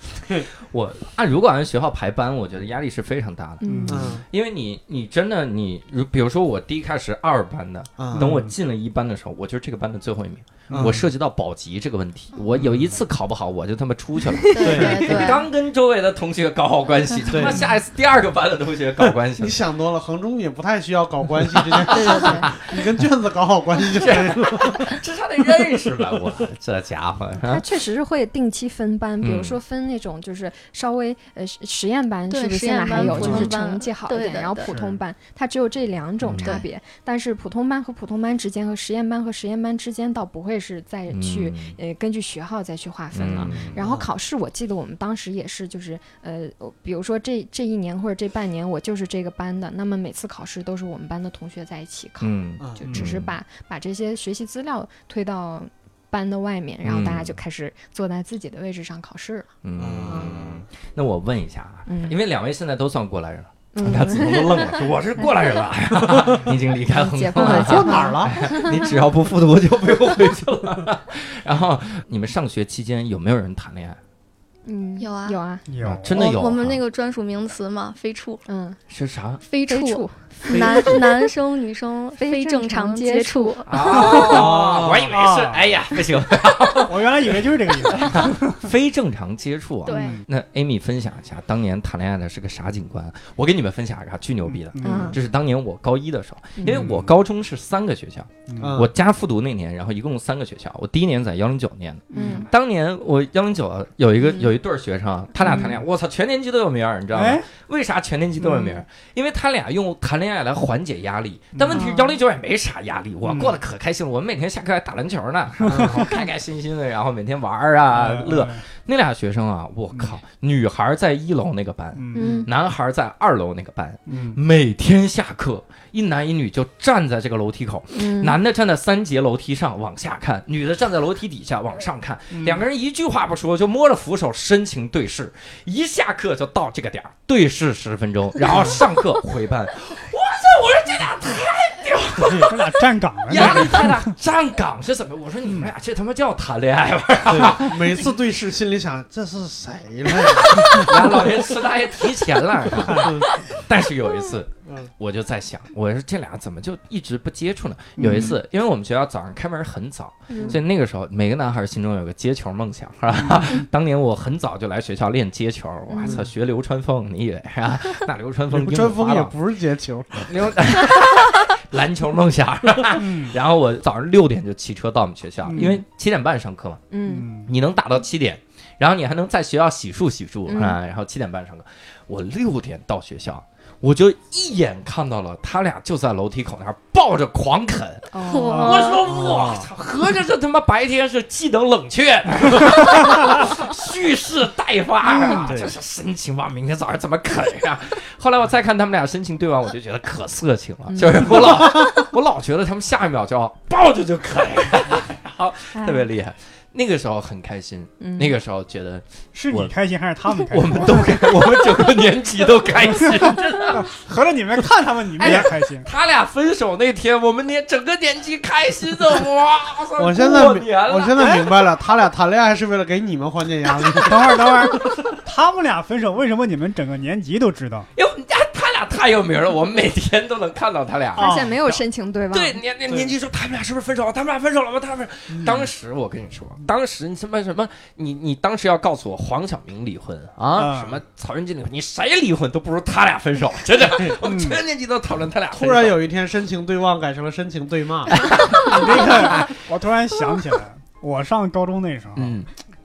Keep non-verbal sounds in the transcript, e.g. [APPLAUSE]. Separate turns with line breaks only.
儿。
我按如果按学校排班，我觉得压力是非常大的，
嗯
嗯
因为你你真的你，如比如说我第一开始二班的，
啊，
等我进了一班的时候，我就是这个班的最后一名，
嗯
我涉及到保级这个问题，我有一次考不好，我就他妈出去了。
对
对
对
我 [LAUGHS]
对，
刚跟周围的同学搞好关系，他妈
对
下一次第二个班的同学搞关
[LAUGHS]
系
你
了。
想多了，衡中也不太需要搞关系这件
对对对，
事，你跟卷子搞好关系就可以了。
至少得认识吧，我这家伙
它
啊，
确实是会定期分班，比
嗯
如说分那种就是稍微呃实实验班，
对
是不是
实
现在
验
还
班
有
普
就是
通班
成绩好一
对
点，
的
然后
对
普
是
通班，它只有这两种
嗯
差
对
别。但是普通班和普通班之间和实验班和实验班之间倒不会是再
嗯
去呃根据学号再去划分了。然后考试，我记得我们当时也是，就是呃，我比如说这这一年或者这半年，我就是这个班的，那么每次考试都是我们班的同学在一起考，
嗯，
啊
就只是
嗯
把、把这些学习资料推到班的外面，然后大家就
嗯
开始坐在自己的位置上考试了。
嗯
嗯，
那我问一下啊，
嗯
因为两位现在都算过来人了，他
嗯，
子龙都愣了，说我是过来人了， [LAUGHS] 哎你已经离开衡
解
中
放了，
了，
解放
哪儿
了。
了？
你只要不复读就不用回去了。 [LAUGHS] 然后你们上学期间有没有人谈恋爱？
嗯，
有啊
有啊，
有
真的有啊
我我们那个专属名词嘛，非处，
嗯，
是啥？
非
非
处，
处
男男生女生非正常接触，
啊哦，我以为是，
哦
哎呀，不行，
我原来以为就是这个意思。
非正常接触啊。
对，
那 Amy 分享一下当年谈恋爱的是个啥景观？我给你们分享一个巨牛逼的，
嗯
啊
这是当年我高一的时候，因为
嗯
我高中是三个学校，
嗯
我加复读那年，然后一共三个学校，我第一年在幺零九念的。
嗯，
当年我幺零九啊有一个
嗯
有一对儿学生，啊他俩谈恋爱，我操，全年级都有名儿，你知道吗
哎？，
为啥全年级都有名儿？因为他俩用谈恋爱来缓解压力。但问题是
嗯
幺零九也没啥压力，我
嗯
过得可开心了，我们每天下课还打篮球呢，然后 [LAUGHS] 开开心心的，然后每天玩儿啊
嗯
乐。，那俩学生啊，我靠，女孩在一楼那个班，
嗯
嗯，
男孩在二楼那个班，
嗯，
每天下课，一男一女就站在这个楼梯口，
嗯，
男的站在三节楼梯上往下看，女的站在楼梯底下往上看，
嗯
两个人一句话不说，就摸着扶手深情对视，一下课就到这个点儿对视十分钟，然后上课回班，
[LAUGHS] 这俩站岗
[LAUGHS]
的
压力太大，站岗是怎么？我说你们俩这他妈叫谈恋爱吗？
对，每次对视心里想这是谁了？
然后老爷吃大爷提前了。但是有一次
嗯，
我就在想，我说这俩怎么就一直不接触呢？
嗯
有一次，因为我们学校早上开门很早，
嗯
所以那个时候每个男孩心中有个接球梦想，是吧？
嗯
[LAUGHS] 当年我很早就来学校练接球，我
嗯
操，学流川枫，你以为是吧？ [LAUGHS] 那流川枫
流
英
川
语
枫
法
也
老
不是接球，
流 [LAUGHS] 篮球梦想。
嗯
然后我早上六点就骑车到我们学校，
嗯
因为七点半上课嘛，
嗯
嗯
你能打到七点，然后你还能在学校洗漱洗漱
嗯
啊，然后七点半上课。我六点到学校，我就一眼看到了他俩就在楼梯口那儿抱着狂啃。 [LAUGHS]
哦，
我说我操，合着这他妈白天是技能冷却，
[LAUGHS]
蓄势待发啊！
嗯
这是深情吧？明天早上怎么啃呀、后来我再看他们俩深情对望，我就觉得可色情了，
嗯
就是我老 [LAUGHS] 我老觉得他们下一秒就要抱着就
[LAUGHS]
啃，
哎
特别厉害。那个时候很开心，
嗯
那个时候觉得
是你开心还是他们开
我 [LAUGHS]
心？
们都
[LAUGHS]
开，我们整个年级都开心。
合着你们看他们，你们也开
[LAUGHS]
心。
他俩分手那天，我们年整个年级开心的，哇塞！
我现在
过
明
年了哎
我现在明白了，他俩谈恋爱是为了给你们缓解
[LAUGHS]
压力。
等会儿，等会儿，他们俩分手，为什么你们整个年级都知道？
哟，啊他俩太有名了，我们每天都能看到他俩。
发现没有深情哦对望，
哦对，年年年级说他们俩是不是分手了？他们俩分手了吗？他们俩嗯
嗯
当时我跟你说，当时你什么什么，你你当时要告诉我黄晓明离婚啊，
嗯
什么曹云金离婚，你谁离婚都不如他俩分手，真的，我
嗯
们全年级都讨论他俩分手。
突然有一天，深情对望改成了深情对
哎
骂。
你这个，我突然想起来，我上高中那时候，
嗯